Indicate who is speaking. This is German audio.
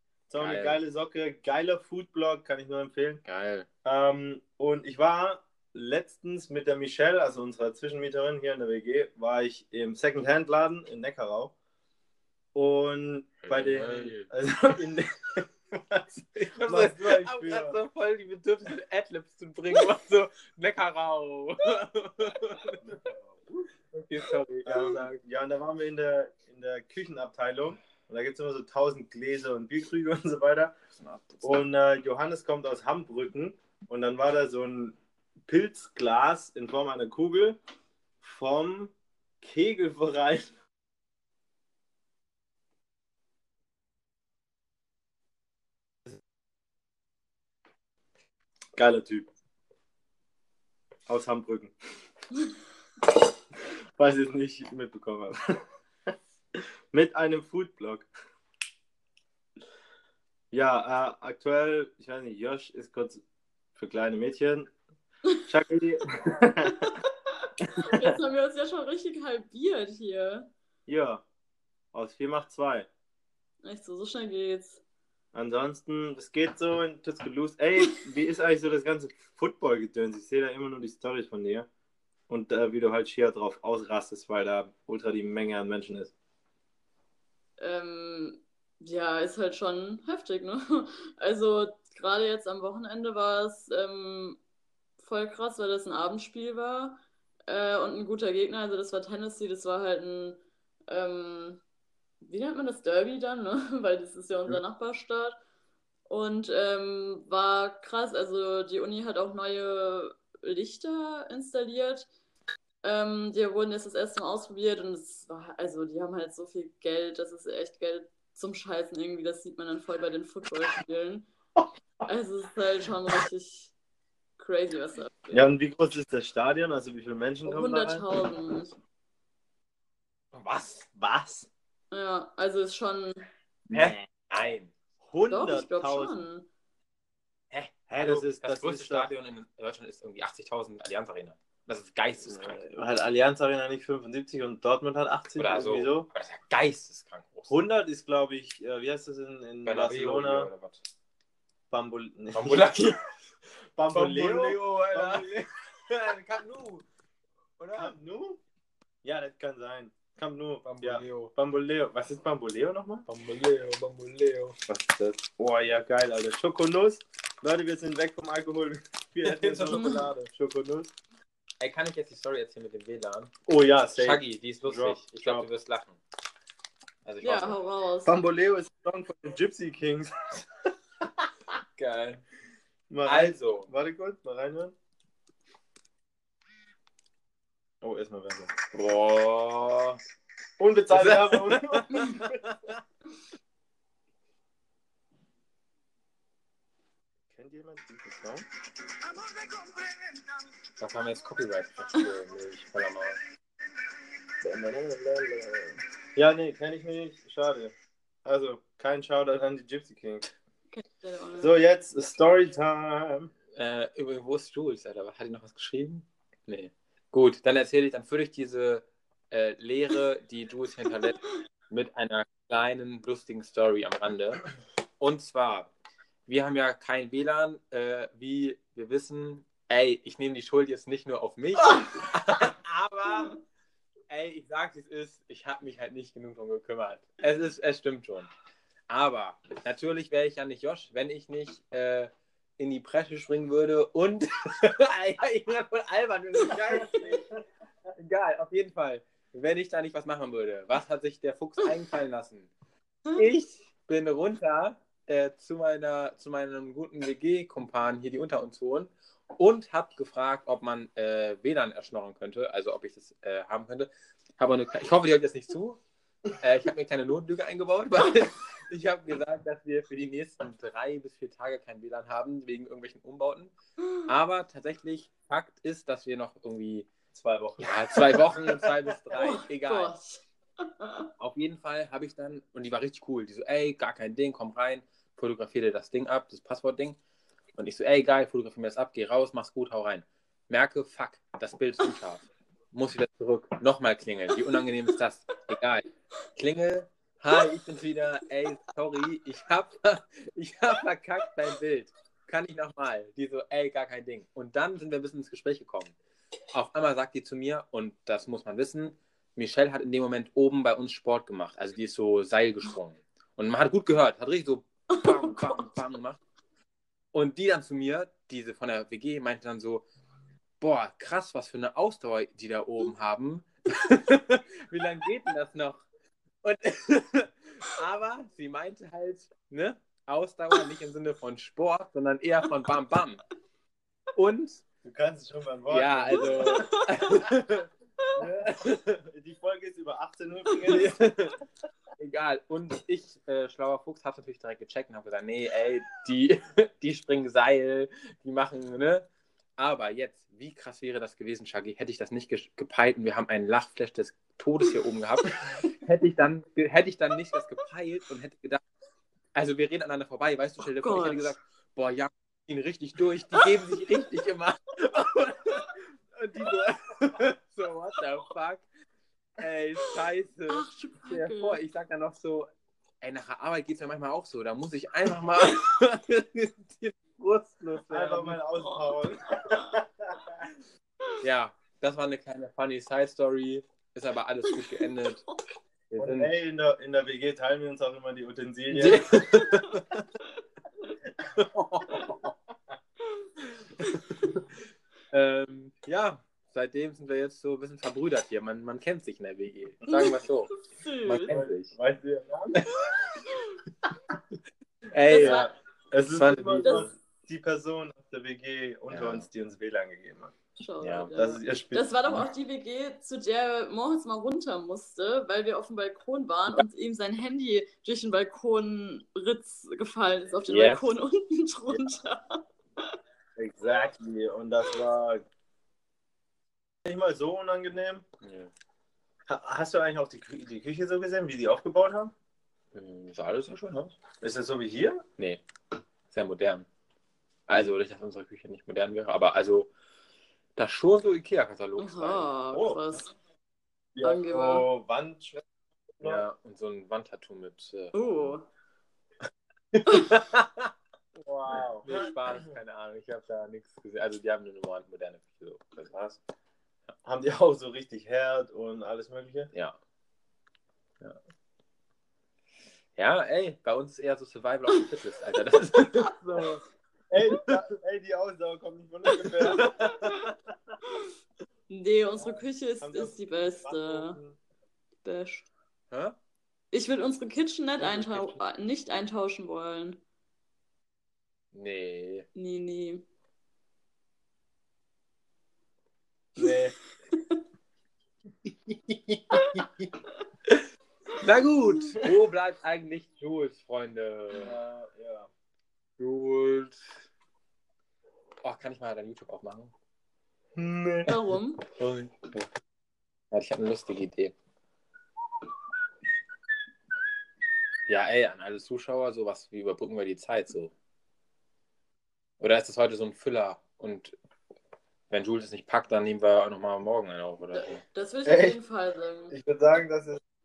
Speaker 1: Zorn, eine
Speaker 2: Geil.
Speaker 1: geile Socke, geiler Foodblog, kann ich nur empfehlen.
Speaker 2: Geil.
Speaker 1: Ähm, und ich war letztens mit der Michelle, also unserer Zwischenmieterin hier in der WG, war ich im Secondhand-Laden in Neckarau. Und bei
Speaker 2: Hey.
Speaker 1: den. Also in den was,
Speaker 2: Ich hab so,
Speaker 1: was war ich
Speaker 2: hab grad
Speaker 1: für?
Speaker 2: so voll die Bedürfnisse, Adlibs zu bringen. Und so, Neckarau. okay, sorry. Ja,
Speaker 1: Ähm,
Speaker 2: sag.
Speaker 1: ja, und da waren wir in der, in der Küchenabteilung. Und da gibt es immer so tausend Gläser und Bierkrüge und so weiter. Und äh, Johannes kommt aus Hambrücken und dann war da so ein Pilzglas in Form einer Kugel vom Kegelverein. Geiler Typ. Aus Hambrücken. Falls ihr es nicht mitbekommen habt. Mit einem Foodblog. Ja, äh, aktuell, ich weiß nicht, Josh ist kurz für kleine Mädchen. Chucky,
Speaker 3: Jetzt haben wir uns ja schon richtig halbiert hier.
Speaker 1: ja, aus 4 macht 2.
Speaker 3: Echt so, so schnell geht's.
Speaker 1: Ansonsten, es geht so in Tuscaloosa. Ey, wie ist eigentlich so das ganze Football-Gedöns? Ich sehe da immer nur die Storys von dir. Und äh, wie du halt schier drauf ausrastest, weil da ultra die Menge an Menschen ist.
Speaker 3: Ähm, ja, ist halt schon heftig, ne? Also, gerade jetzt am Wochenende war es ähm, voll krass, weil das ein Abendspiel war äh, und ein guter Gegner. Also, das war Tennessee, das war halt ein, ähm, wie nennt man das Derby dann, ne? Weil das ist ja unser Nachbarstaat. Und ähm, war krass, also die Uni hat auch neue Lichter installiert. Ähm, die wurden jetzt das erste Mal ausprobiert und es war, also die haben halt so viel Geld, das ist echt Geld zum Scheißen irgendwie, das sieht man dann voll bei den Footballspielen. Also es ist halt schon richtig crazy, was da abgeht.
Speaker 1: Ja, und wie groß ist das Stadion? Also, wie viele Menschen kommen da rein?
Speaker 3: 100.000.
Speaker 2: Was?
Speaker 1: Was?
Speaker 3: Ja, also ist schon,
Speaker 2: Hä? Nein.
Speaker 3: doch, ich glaube
Speaker 1: 100.000?
Speaker 3: schon.
Speaker 2: Hä?
Speaker 1: Hä,
Speaker 2: das,
Speaker 1: das ist-
Speaker 2: Also, das,
Speaker 1: das
Speaker 2: größte
Speaker 1: ist doch-
Speaker 2: Stadion in Deutschland ist irgendwie 80.000 Allianz Arena. Das ist geisteskrank.
Speaker 1: Hat Allianz Arena nicht 75 und Dortmund hat 80
Speaker 2: Oder also so.
Speaker 1: irgendwie so?
Speaker 2: Aber das ist ja geisteskrank groß.
Speaker 1: 100 ist, glaube ich, äh, wie heißt das in, in
Speaker 2: Bernabeu
Speaker 1: Barcelona?
Speaker 2: oder was?
Speaker 1: Bambul nee.
Speaker 2: Bambulaki.
Speaker 1: Bamboleo?
Speaker 2: Alter.
Speaker 1: Bamboleo.
Speaker 2: Camp Nou. Oder?
Speaker 1: Camp Nou? Ja, das kann sein. Camp Nou. Ja.
Speaker 2: Bambuleo.
Speaker 1: Bamboleo. Was ist Bamboleo nochmal?
Speaker 2: Bambuleo, Bamboleo.
Speaker 1: Was ist das? Oh ja, geil, Alter. Schokonuss. Leute, wir sind weg vom Alkohol. Wir essen jetzt
Speaker 2: Zur
Speaker 1: Schokolade. Schokonuss.
Speaker 2: Ey, kann ich jetzt die Story erzählen mit dem WLAN?
Speaker 1: Oh ja, safe.
Speaker 2: Shaggy, die ist lustig.
Speaker 1: Drop,
Speaker 2: ich glaube,
Speaker 1: drop.
Speaker 2: du wirst lachen. Also ich
Speaker 3: Ja,
Speaker 2: hoffe.
Speaker 3: hau raus.
Speaker 1: Bamboleo ist ein Song von den Gypsy Kings.
Speaker 2: Geil.
Speaker 1: Mal rein-
Speaker 2: Also,
Speaker 1: Warte kurz, mal reinhören. Oh, erstmal Werbung.
Speaker 2: boah.
Speaker 1: Unbezahlte Werbung. Kennt jemand diesen Song?
Speaker 2: Da haben wir jetzt Copyright. Ich voll am Arsch.
Speaker 1: Ja, nee, kenne ich nicht. Schade. Also, kein Shoutout an die Gypsy Kings. So, jetzt Storytime.
Speaker 2: Äh, übrigens, wo ist Jules, Alter? Hat die noch was geschrieben? Nee. Gut, dann erzähle ich, dann fülle ich diese äh, Lehre, die Jules hinterlässt, mit einer kleinen, lustigen Story am Rande. Und zwar, wir haben ja kein WLAN, äh, wie wir wissen. Ey, ich nehme die Schuld jetzt nicht nur auf mich, aber ey, ich sag's, es ist, ich habe mich halt nicht genug drum gekümmert. Es ist, es stimmt schon. Aber natürlich wäre ich ja nicht Josh, wenn ich nicht äh, in die Presse springen würde und Ey, ich bin voll albern. das ist geil. Egal, auf jeden Fall. Wenn ich da nicht was machen würde, was hat sich der Fuchs einfallen lassen? Ich bin runter äh, zu, meiner, zu meinem guten WG-Kumpan hier, die unter uns wohnen, und habe gefragt, ob man äh, WLAN erschnorren könnte, also ob ich das äh, haben könnte. Hab auch eine, kle- ich hoffe, die hört jetzt nicht zu. Äh, ich habe mir eine kleine Notlüge eingebaut, weil ich habe gesagt, dass wir für die nächsten drei bis vier Tage kein WLAN haben, wegen irgendwelchen Umbauten. Aber tatsächlich, Fakt ist, dass wir noch irgendwie
Speaker 1: Zwei Wochen.
Speaker 2: ja, zwei Wochen, zwei bis drei,
Speaker 3: Oh
Speaker 2: egal.
Speaker 3: Gott.
Speaker 2: Auf jeden Fall habe ich dann, und die war richtig cool, die so, ey, gar kein Ding, komm rein, fotografier dir das Ding ab, das Passwortding. Und ich so, ey, geil, fotografier mir das ab, geh raus, mach's gut, hau rein. Merke, fuck, das Bild ist unscharf. Muss wieder zurück, nochmal klingeln, wie unangenehm ist das? Egal. Klingel, hi, ich bin's wieder, ey, sorry, ich hab, ich hab verkackt dein Bild. Kann ich nochmal? Die so, ey, gar kein Ding. Und dann sind wir ein bisschen ins Gespräch gekommen. Auf einmal sagt die zu mir, und das muss man wissen, Michelle hat in dem Moment oben bei uns Sport gemacht. Also die ist so Seil gesprungen. Und man hat gut gehört, hat richtig so bam, bam, bam gemacht. Und die dann zu mir, diese von der WG, meinte dann so, boah, krass, was für eine Ausdauer die da oben haben. Wie lange geht denn das noch? Und Aber sie meinte halt, ne, Ausdauer nicht im Sinne von Sport, sondern eher von Bam Bam. Und,
Speaker 1: Du kannst es schon beim Wort.
Speaker 2: ja, also...
Speaker 1: Die Folge ist über 18 Hüpflinge.
Speaker 2: Egal. Und ich, äh, schlauer Fuchs, habe natürlich direkt gecheckt und habe gesagt, nee, ey, die, die springen Seil, die machen, ne? Aber jetzt, wie krass wäre das gewesen, Shaggy, hätte ich das nicht ge- gepeilt und wir haben einen Lachflash des Todes hier oben gehabt, hätte ich dann, hätte ich dann nicht das gepeilt und hätte gedacht, also wir reden aneinander vorbei, weißt du, stell dir
Speaker 3: Oh
Speaker 2: vor, ich hätte
Speaker 3: Gott.
Speaker 2: gesagt, boah, ja, die gehen richtig durch, die geben sich richtig immer. und die so, so, what the fuck? Ey, scheiße.
Speaker 3: Ach, du
Speaker 2: Stell dir
Speaker 3: Kacke.
Speaker 2: vor, ich sag dann noch so, ey, nach der Arbeit geht's mir manchmal auch so, da muss ich einfach mal die Brust
Speaker 1: Einfach
Speaker 2: loswerden.
Speaker 1: mal auspowern.
Speaker 2: Ja, das war eine kleine funny Side-Story, ist aber alles gut geendet. Wir
Speaker 1: Und
Speaker 2: sind,
Speaker 1: ey, in der, in der WG teilen wir uns auch immer die Utensilien.
Speaker 2: ähm, ja, seitdem sind wir jetzt so ein bisschen verbrüdert hier, man, man kennt sich in der WG, sagen wir so, man
Speaker 3: Süß.
Speaker 2: kennt sich.
Speaker 1: Weißt du, ja.
Speaker 2: Ey,
Speaker 3: Das war-
Speaker 2: ja.
Speaker 1: Es ist
Speaker 2: Das-
Speaker 1: immer so
Speaker 3: das-
Speaker 1: die Person aus der WG unter
Speaker 2: Ja.
Speaker 1: uns, die uns WLAN gegeben hat.
Speaker 3: Schau,
Speaker 2: Ja,
Speaker 3: Leute.
Speaker 1: Das ist ihr Spiel.
Speaker 3: Das war doch auch die WG, zu der Moritz mal runter musste, weil wir auf dem Balkon waren und ihm sein Handy durch den Balkonritz gefallen ist, auf den
Speaker 2: Yes.
Speaker 3: Balkon unten drunter.
Speaker 1: Exactly. Und das war nicht mal so unangenehm. Ha- Hast du eigentlich auch die, Kü die Küche so gesehen, wie die aufgebaut haben?
Speaker 2: Ähm, Sah alles so schön aus.
Speaker 1: Ist das so wie hier?
Speaker 2: Nee, sehr modern. Also, nicht, dass unsere Küche nicht modern wäre, aber also, das schon so Ikea-Katalog.
Speaker 3: Aha,
Speaker 1: Oh.
Speaker 3: krass.
Speaker 1: Ja,
Speaker 3: Angeber.
Speaker 1: so Wand.
Speaker 2: Ja, und so ein Wandtattoo mit. Äh,
Speaker 3: Oh.
Speaker 1: Wow.
Speaker 2: nee, Spaß, keine Ahnung, ich habe da nichts gesehen. Also, die haben eine normale, moderne Küche. So. Das war's.
Speaker 1: Haben die auch so richtig Herd und alles Mögliche?
Speaker 2: Ja. ja. Ja, ey, bei uns ist eher so Survival of the Fittest, Alter. Das ist so.
Speaker 1: Ey, da, ey die Ausdauer kommt nicht von ungefähr.
Speaker 3: Nee, unsere Küche ist,
Speaker 1: Haben die auch
Speaker 3: ist die beste.
Speaker 1: Wand-
Speaker 3: Best.
Speaker 2: Hä?
Speaker 3: Ich würde unsere Kitchenette
Speaker 2: Unsere
Speaker 3: eintau nicht eintauschen wollen.
Speaker 2: Nee.
Speaker 3: Nee, nee.
Speaker 1: Nee.
Speaker 2: Na gut, wo bleibt eigentlich Jules, Freunde?
Speaker 1: Äh, ja.
Speaker 2: Jules. Oh, kann ich mal dein YouTube aufmachen?
Speaker 1: Nee.
Speaker 3: Warum?
Speaker 2: Sorry. Warte, ich habe eine lustige Idee. Ja, ey, an alle Zuschauer, sowas wie überbrücken wir die Zeit so. Oder ist das heute so ein Füller? Und wenn Jules es nicht packt, dann nehmen wir auch nochmal morgen einen auf oder so.
Speaker 3: Das würde ich auf
Speaker 1: Ey.
Speaker 3: jeden Fall sagen.
Speaker 1: Ich würde sagen, das ist,